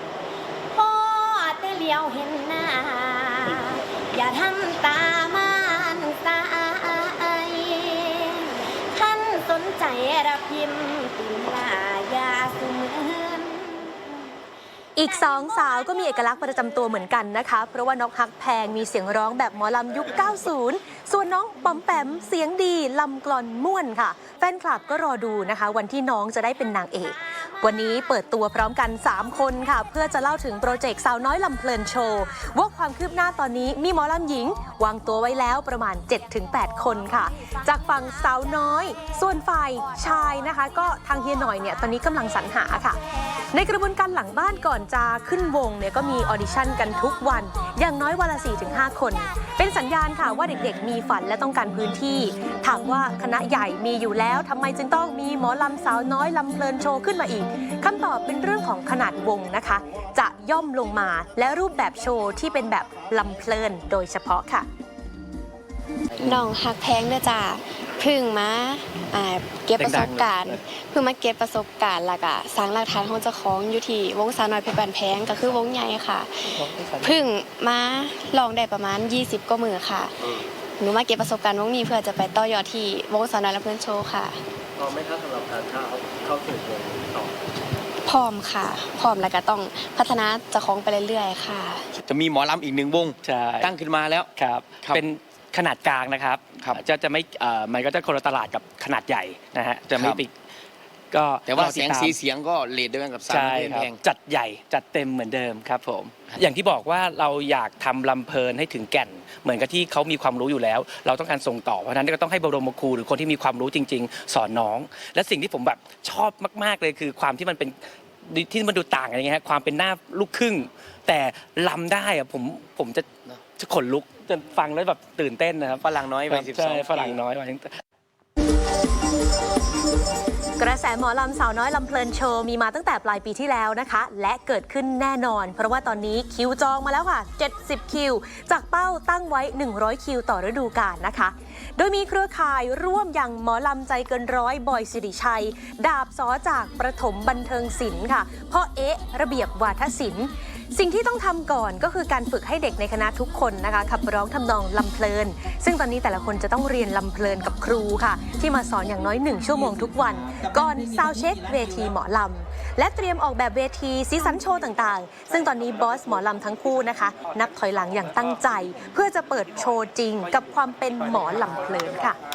พอแต่เลี้ยวเห็นหน้า อย่าทำตามันตายท่านสนใจรับพิมพ์ติลา อีกสองสาวก็มีเอกลักษณ์ประจำตัวเหมือนกันนะคะ เพราะว่าน้องฮักแพงมีเสียงร้องแบบหมอลำยุค 90 ส่วนน้องปอมแปมเสียงดีลำกลอนม่วนค่ะ แฟนคลับก็รอดูนะคะ วันที่น้องจะได้เป็นนางเอก วันนี้เปิดตัวพร้อมกัน 3 คนค่ะ เพื่อจะเล่าถึงโปรเจกต์สาวน้อยลำเพลินโชว์ว่าความคืบหน้าตอนนี้มีหมอลำหญิง วางตัวไว้แล้วประมาณ 7-8 คนค่ะ จากฝั่งสาวน้อย ส่วนฝ่ายชายนะคะ ก็ทางเฮียหน่อยเนี่ยตอนนี้กำลังสรรหาค่ะ ในกระบวนการหลังบ้านก่อนจะขึ้นวงเนี่ยก็มีออดิชั่นกันทุกวัน อย่างน้อยวันละ 4-5 คน เป็นสัญญาณค่ะว่าเด็กๆ มีฝันและต้องการพื้นที่ ถามว่าคณะใหญ่มีอยู่แล้วทำไมจึงต้องมีหมอลำสาวน้อยลำเพลินโชว์ขึ้นมาอีกคำตอบเป็นเรื่องของขนาดวงนะคะ จะย่อมลงมาและรูปแบบโชว์ที่เป็นแบบลำเพลินโดยเฉพาะค่ะน้องหักแพงเด้อจ้าเพึ่งมาอ่าเก็บประสบการณ์เพึ่งมาเก็บประสบการณ์แล้วก็สร้างหลักฐานของเจ้าของอยู่ที่วงสาวน้อยเพชรบานแพงก็คือวงใหญ่ค่ะเพึ่งมาลองได้ประมาณ 20ก็มือค่ะ หนูมาเก็บประสบการณ์วงนี้เพื่อจะไปต่อยอดที่วงสาวน้อยและเพื่อนโชว์ค่ะพร้อมไหมครับสำหรับการเข้าเข้าสู่วงต่อพร้อมค่ะ พร้อมแล้วก็ต้องพัฒนาเจ้าของไปเรื่อยๆค่ะ จะมีหมอลำอีกหนึ่งวงใช่ตั้งขึ้นมาแล้วครับครับเป็นขนาดกลางนะครับครับจะจะไม่เอ่อมันก็จะคนละตลาดกับขนาดใหญ่นะฮะจะไม่ครับติด ก็แต่ว่าอเสียงติดตม สีเสียงก็เลดเดียวกันกับสาวใช่น้อยเพลงครับแพงจัดใหญ่จัดเต็มเหมือนเดิมครับผม อย่างที่บอกว่าเราอยากทำลำเพลินให้ถึงแก่น เหมือนกับที่เขามีความรู้อยู่แล้ว เราต้องการส่งต่อเพราะฉะนั้นก็ต้องให้บรมครูหรือคนที่มีความรู้จริง ๆ สอนน้อง และสิ่งที่ผมแบบชอบมาก ๆ เลยคือความที่มันเป็นที่มันดูต่างกันอย่างเงี้ยฮะความเป็นหน้าลูกครึ่ง แต่ลำได้อะผมผมจะจะขนลุกจนฟังแล้วแบบตื่นเต้นนะครับฝรั่งน้อยวัยใช่12ฝรั่งน้อยวัย กระแสหมอลำสาวน้อยลำเพลินโชว์มีมาตั้งแต่ปลายปีที่แล้วนะคะ และเกิดขึ้นแน่นอน เพราะว่าตอนนี้คิวจองมาแล้วค่ะ 70 คิว จากเป้าตั้งไว้ 100 คิวต่อฤดูกาลนะคะ โดยมีเครือข่ายร่วมอย่างหมอลำใจเกินร้อยบอยสิริชัย ดาบสอจากประถมบันเทิงศิลป์ค่ะพ่อเอ๊ะระเบียบวาทศิลป์ สิ่งที่ต้องทำก่อนก็คือการฝึกให้เด็กในคณะทุกคนนะคะขับร้องทำนองลำเพลิน ซึ่งตอนนี้แต่ละคนจะต้องเรียนลำเพลินกับครูค่ะ ที่มาสอนอย่างน้อย 1 ชั่วโมงทุกวัน ก่อนซาวเช็คเวทีหมอลำ และเตรียมออกแบบเวทีสีสันโชว์ต่างๆ ซึ่งตอนนี้บอสหมอลำทั้งคู่นะคะ นับถอยหลังอย่างตั้งใจ เพื่อจะเปิดโชว์จริงกับความเป็นหมอลำเพลินค่ะ